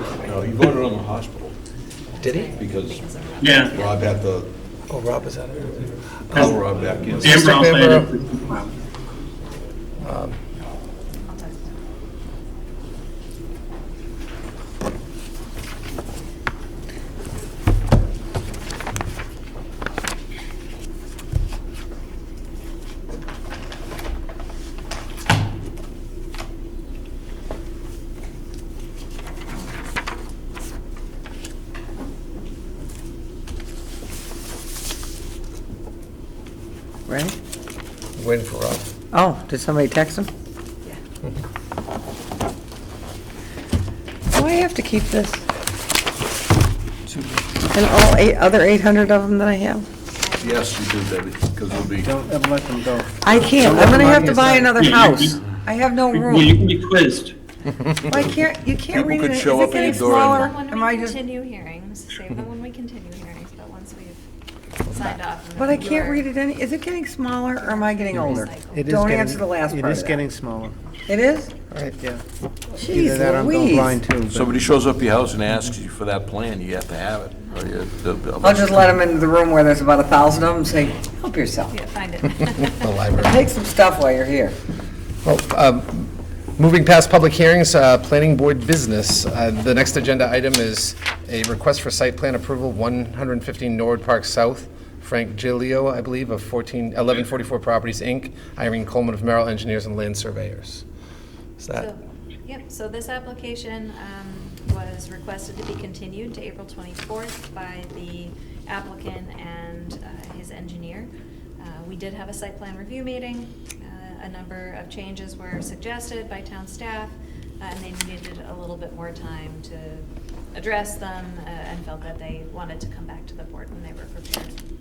No, he voted on the hospital Did he? because yeah. Rob had the, Oh, Rob is on it. call Rob back in. Sam Brown played Member- it. I'll talk to him. Ready? Waiting for Rob. Oh, did somebody text him? Yeah. Do I have to keep this? And all eight, other 800 of them that I have? Yes, you did that because it'll be, Don't ever let them go. I can't, I'm gonna have to buy another Yeah, you- house. I have no Well, you room. can be quizzed. I can't, you can't People read could it, is show it up at getting your door and- smaller? Save them Am when I we just, continue hearings, save them when we continue hearings, but once we've signed off. and but I then can't you're- read it any, is it getting smaller or am I getting older? Recycle. It is Don't getting- answer the last part It of is that. getting smaller. It is? Right, yeah. Either that or Jeez I'm going blind Louise. too. but- somebody shows up at your house and asks you for that plan, you have to have it. or you- they'll- they'll- I'll just let them into the room where there's about a thousand of them and say, help yourself. Yeah, find it. The library. Take some stuff while you're here. Well, um, Moving past public hearings, uh, planning board business. Uh, The next agenda item is a request for site plan approval, 115 Norwood Park South. Frank Giglio, I believe, of 14, 1144 Properties, Inc., Irene Coleman of Merrill Engineers and Land Surveyors. Is that, So- Yep, so this application um, was requested to be continued to April 24th by the applicant and uh, his engineer. Uh, We did have a site plan review meeting. Uh, A number of changes were suggested by town staff, uh, and they needed a little bit more time to address them uh, and felt that they wanted to come back to the board when they were prepared.